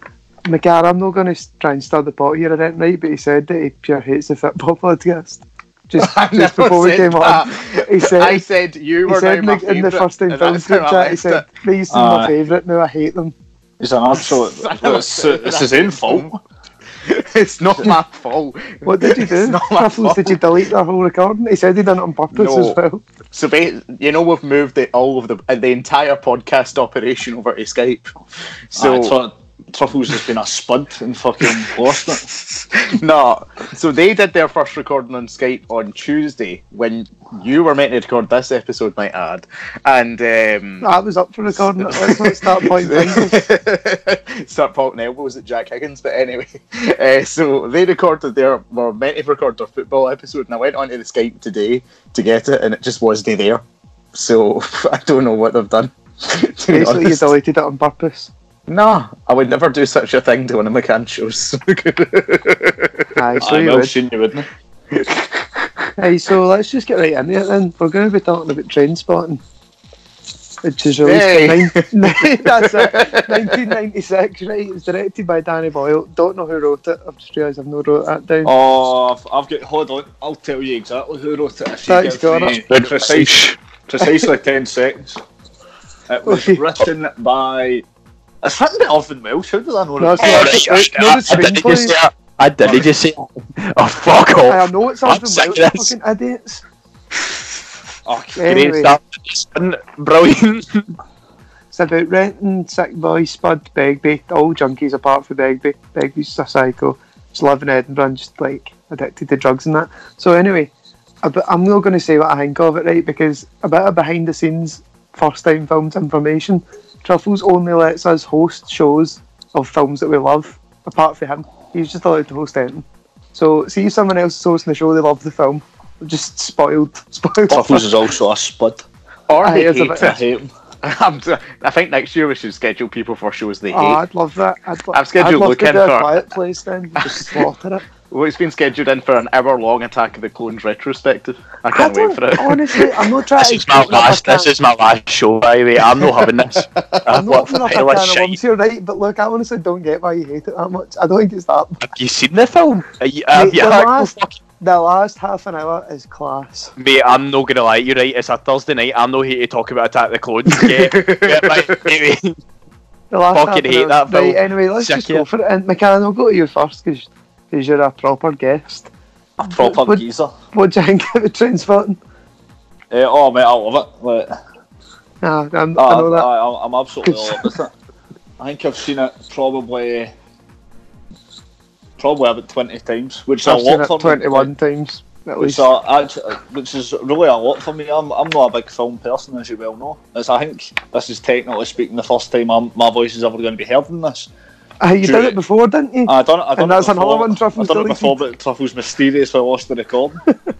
McGar, I'm not going to try and stir the pot here. I didn't write, but he said that he pure hates the football podcast. Just, I just never before we said came on, that. he said I said you he were said in now my the, in the favourite, first time and film that's how group I chat, Uh, he left said it. they used to be my Aye. favourite. Now I hate them. It's an absolute. Son of a it's, it's his own Ah, fault. it's not my fault. What did you It's do? not my Truffles, fault. did you delete the whole recording? He said he done it on purpose No. as well. So ba- you know we've moved the, all of the uh, the entire podcast operation over to Skype. So So Truffles has been a spud and fucking lost it. no, so they did their first recording on Skype on Tuesday when you were meant to record this episode, might add, and um, I was up for recording it. Let's not start pointing fingers. start poking elbows at Jack Higgins. But anyway, uh, so they recorded their were meant to record their football episode, and I went onto the Skype today to get it, and it just wasn't there. So I don't know what they've done. to be Basically, you honest. deleted it on purpose. No, I would never do such a thing to one of my can shows. Aye, so I you well would. seen you wouldn't. Aye, so let's just get right into it then. We're going to be talking about train spotting, which is released Hey. in nine, that's it, 1996. Right, it was directed by Danny Boyle. Don't know who wrote it. I've just realised I've not wrote that down. Oh, I've, I've got. Hold on, I'll tell you exactly who wrote it. If you Thanks, give Connor. me precise, precisely ten seconds. It was Okay. written by. It's written by Irvin Welsh. How did I know? No, that? it's not. No, it's screenplay. I didn't just say that. Oh, fuck Aye, I off. know it's I'm Irvin sick Welsh, of this. fucking idiots. Oh, Great Anyway, start to this one. Brilliant. it's about Renton, Sick Boy, Spud, Begbie, all junkies apart from Begbie. Begbie's a psycho. Just live in Edinburgh and just like addicted to drugs and that. So anyway, a bit- I'm not going to say what I think of it, right? Because a bit of behind the scenes first time films information. Truffles only lets us host shows of films that we love. Apart from him, he's just allowed to host anything. So see if someone else is hosting the show, they love the film. Just spoiled, spoiled. Truffles is also a spud. or Aye, they it's a hate bit- I it. hate him. I'm t- I think next year we should schedule people for shows they hate. Oh, I'd love that. I'd, lo- I've scheduled I'd love Luke to do in a for- quiet place then. Just slaughter it. well, it's been scheduled in for an hour-long Attack of the Clones retrospective. I I can't wait for don't, it. honestly, I'm not trying to. This is my open up a last. This can- is my last show. By the way, I'm not having this. I'm I've not worked opening a up a pile of can of worms shit. here, right? But look, I honestly don't get why you hate it that much. I don't think it's that. Have you seen the film? Uh, Are you, Mate, have you the heard- last- The last half an hour is class. Mate, I'm not gonna lie, you're right, it's a Thursday night, I'm not here to talk about Attack the Clones. Yeah, yeah, right, anyway. The last Fucking half an hate hour- that film. Right, anyway, let's Sick just yeah. go for it. And McCann, I'll go to you first because you're a proper guest. A proper Would- geezer. What do you think of the transporting? Eh, oh mate, I love it. Like, Ah, I'm, I, I know that. I, am absolutely all over it. I think I've seen it probably probably about twenty times, which is I've a seen lot it for me. 21 times at Which, least. are actually, which is really a lot for me. I'm, I'm not a big film person, as you well know. As I think this is technically speaking the first time I'm, my voice is ever going to be heard in this. Ah, you did Julie- it before, didn't you? I done it. I done And that's it before, another one Truffles I done it deleted. before, but Truffles mysteriously lost the record.